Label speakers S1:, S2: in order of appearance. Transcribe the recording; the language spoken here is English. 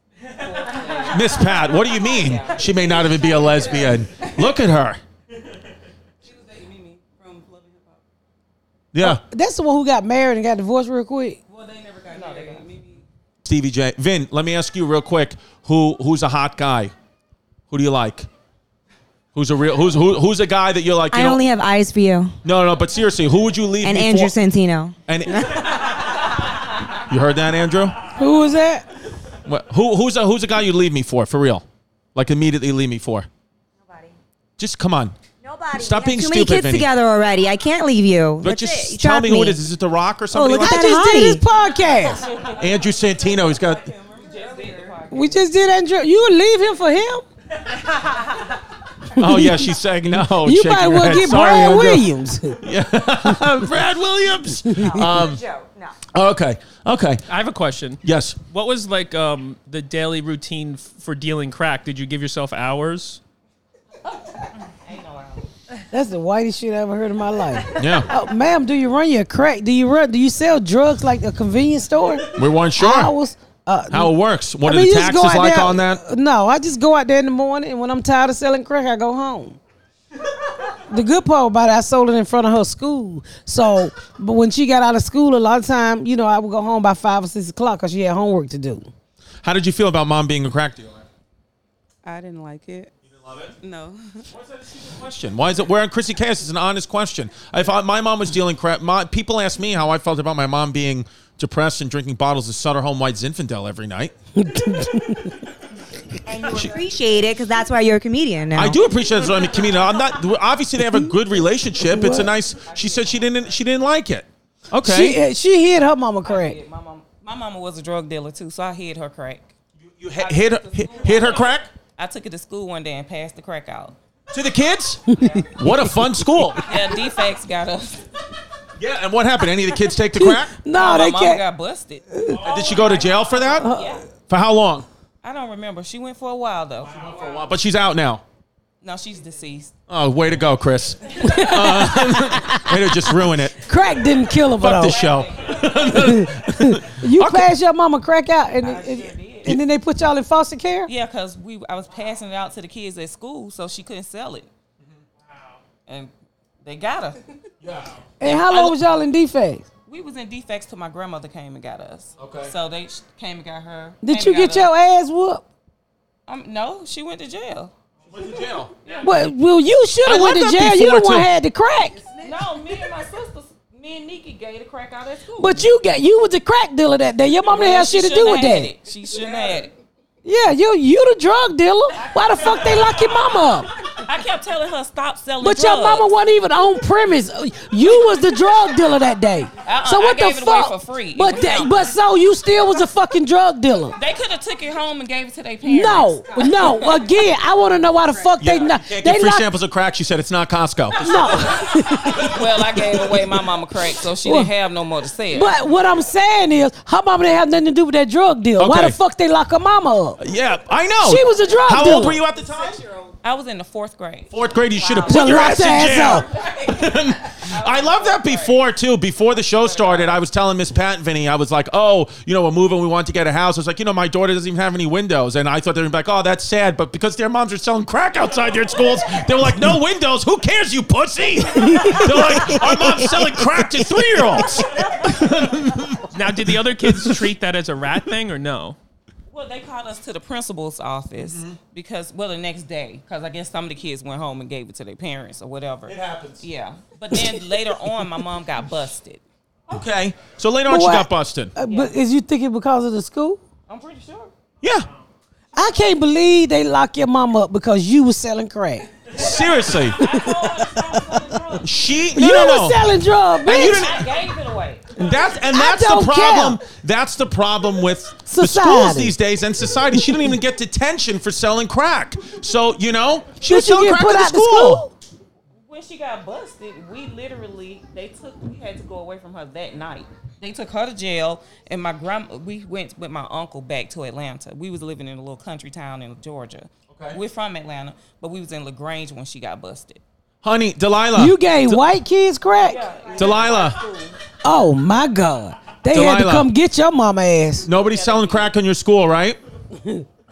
S1: Miss Pat. What do you mean? She may not even be a lesbian. Look at her.
S2: She was dating Mimi from Love and Hip Hop.
S1: Yeah.
S3: That's the one who got married and got divorced real quick.
S2: Well, they never got married. Mimi.
S1: Stevie J. Vin, let me ask you real quick. Who who's a hot guy? Who do you like? Who's a real who's who, who's a guy that you're like? You
S4: I
S1: know-
S4: only have eyes for you
S1: no no. But seriously, who would you leave?
S4: and
S1: before-
S4: Andrew Santino.
S1: And you heard that, Andrew?
S3: Who was that?
S1: What, who who's a who's a guy you'd leave me for? For real, like immediately leave me for?
S4: Nobody.
S1: Just come on.
S4: Nobody.
S1: Stop
S4: We
S1: being
S4: have too
S1: stupid,
S4: many kids
S1: Vinny.
S4: together already. I can't leave you.
S1: But
S4: That's
S1: just
S4: it.
S1: tell
S4: Drop
S1: me, who it is. Is it The Rock or something?
S4: look
S1: like
S4: at
S3: I
S1: that?
S3: just
S4: That
S3: did this
S4: hottie.
S3: podcast.
S1: Andrew Santino. He's got.
S5: Just did the podcast.
S3: We just did Andrew. You would leave him for him?
S1: Oh yeah, she's saying no.
S3: You
S1: shaking
S3: might
S1: her
S3: well
S1: head.
S3: get
S1: Sorry,
S3: Brian
S1: Andrew.
S3: Williams.
S1: Brad Williams.
S4: Joe, no.
S1: Okay. Okay.
S6: I have a question.
S1: Yes.
S6: What was like um, the daily routine f- for dealing crack? Did you give yourself hours?
S5: Ain't no hours.
S3: That's the whitest shit I ever heard in my life.
S1: Yeah.
S3: Oh, ma'am, do you run your crack? Do you run? Do you sell drugs like a convenience store?
S1: We weren't sure
S4: Oh.
S3: Hours. Uh,
S1: how it works. What
S3: I mean,
S1: are
S3: you
S1: the
S3: just go
S1: taxes
S3: out
S1: like
S3: there-
S1: on that?
S3: No, I just go out there in the morning, and when I'm tired of selling crack, I go home. the good part about it, I sold it in front of her school. So, but when she got out of school, a lot of time, you know, I would go home by five or six o'clock because she had homework to do.
S1: How did you feel about mom being a crack dealer?
S2: I didn't like it. You didn't love it? No.
S1: Question. Why is it? We're on Chrissy Cass. It's an honest question. If I, my mom was dealing crack, my, people ask me how I felt about my mom being depressed and drinking bottles of Sutterholm White Zinfandel every night.
S4: And you appreciate it because that's why you're a comedian now.
S1: I do appreciate that I'm a comedian. I'm not. Obviously, they have a good relationship. It's a nice. She said she didn't. She didn't like it. Okay.
S3: She eh, she hid her mama crack.
S5: My mom, my mama was a drug dealer too, so I hid her crack.
S1: you hit, hit, her, hit, hit her crack
S5: I took it to school one day and passed the crack out.
S1: to the kids. What a fun school.
S5: Yeah, defects got us.
S1: Yeah. And what happened? Any of the kids take the crack?
S3: No,
S5: my
S3: they
S5: Oh, mama
S3: can't.
S5: got busted.
S1: Did she go to jail for that?
S5: Yeah,
S1: For how long? Uh,
S5: I don't remember. She went for a while though.
S1: But she's out now.
S5: No, she's deceased.
S1: Oh, way to go, Chris. Uh, way to just ruin it.
S3: Crack didn't kill her,
S1: Fuck
S3: but
S1: this show.
S3: you pass your mama crack out, and, and,
S5: sure did.
S3: and then they put y'all in foster care.
S5: Yeah, cause we I was passing it out to the kids at school, so she couldn't sell it. And they got her.
S3: And how long was y'all in defect?
S5: We was in defects till my grandmother came and got us.
S1: Okay.
S5: So they sh- came and got her.
S3: Did
S5: came
S3: you
S5: and got
S3: get your
S5: us.
S3: ass whooped?
S5: Um, no, she went to jail.
S3: Well, well, you should
S1: I
S3: have went to
S1: left that
S3: jail. You
S1: before,
S3: the one
S1: too.
S3: had the crack,
S5: No, me and my sisters, me and Nikki gave the crack out at school.
S3: but you got you was the crack dealer that day. Your mom didn't have
S5: She
S3: shit to do
S5: shouldn't
S3: with
S5: had
S3: that.
S5: it. She shouldn't have had it.
S3: Yeah, you you the drug dealer. Why the fuck they lock your mama up?
S5: I kept telling her stop selling.
S3: But
S5: drugs.
S3: your mama wasn't even on premise. You was the drug dealer that day. so
S5: Uh-uh, I
S3: what
S5: gave
S3: the
S5: it away
S3: fuck?
S5: for free. It
S3: But
S5: was
S3: that-
S5: something.
S3: but so you still was a fucking drug dealer.
S5: They could have took it home and gave it to their parents.
S3: No, no. Again, I want to know why the fuck
S1: Yeah,
S3: they
S1: you
S3: not.
S1: can't
S3: They
S1: get free
S3: lock-
S1: samples of crack. She said it's not Costco.
S3: no.
S5: Well, I gave away my mama crack, so she didn't have no more to sell.
S3: But what I'm saying is, her mama didn't have nothing to do with that drug deal. Why
S1: Okay.
S3: the fuck they lock her mama up?
S1: Yeah, I know.
S3: She was a drug
S1: How old
S3: dealer.
S1: were you at the time?
S5: I was in the fourth grade.
S1: Fourth grade. You should have
S3: Just
S1: put your ass
S3: locked
S1: in
S3: her ass
S1: jail.
S3: up.
S1: I love that before too. Before the show started, I was telling Miss Pat and Vinny, I was like, "Oh, you know, we're moving. We want to get a house." I was like, "You know, my daughter doesn't even have any windows," and I thought they were like, "Oh, that's sad," but because their moms are selling crack outside their schools, they were like, "No windows. Who cares, you pussy?" They're like, "Our mom's selling crack to three-year-olds."
S6: Now, did the other kids treat that as a rat thing or no?
S5: Well, they called us to the principal's office because, well, the next day, because I guess some of the kids went home and gave it to their parents or whatever. It
S1: happens.
S5: Yeah. But then later on, my mom got busted.
S1: Okay. So later on, she
S3: What?
S1: got busted.
S3: Uh, But is you thinking because of the school?
S5: I'm pretty sure.
S1: Yeah.
S3: I can't believe they lock your mom up because you was selling crack.
S1: Seriously.
S5: I told her I was on drugs.
S1: She.
S3: you
S1: No, no, no.
S3: was selling drugs,
S1: And you
S3: bitch.
S1: didn't-
S5: I gave it away.
S1: That's and
S3: I
S1: that's the
S3: don't
S1: problem.
S3: care.
S1: That's the problem with the
S3: Society.
S1: schools these days and society. She didn't even get detention for selling crack. So you know she was
S3: Did you
S1: selling
S3: get
S1: crack
S3: put
S1: at the
S3: out
S1: school.
S3: the school?
S5: When she got busted, we literally they took we had to go away from her that night. They took her to jail, and my grandma. We went with my uncle back to Atlanta. We was living in a little country town in Georgia.
S1: Okay.
S5: We're from Atlanta, but we was in Lagrange when she got busted.
S1: Honey, Delilah.
S3: You gave white kids crack?
S1: Delilah.
S3: Oh my God. They had to
S1: Delilah.
S3: come get your mama ass.
S1: Nobody's selling crack on your school, right?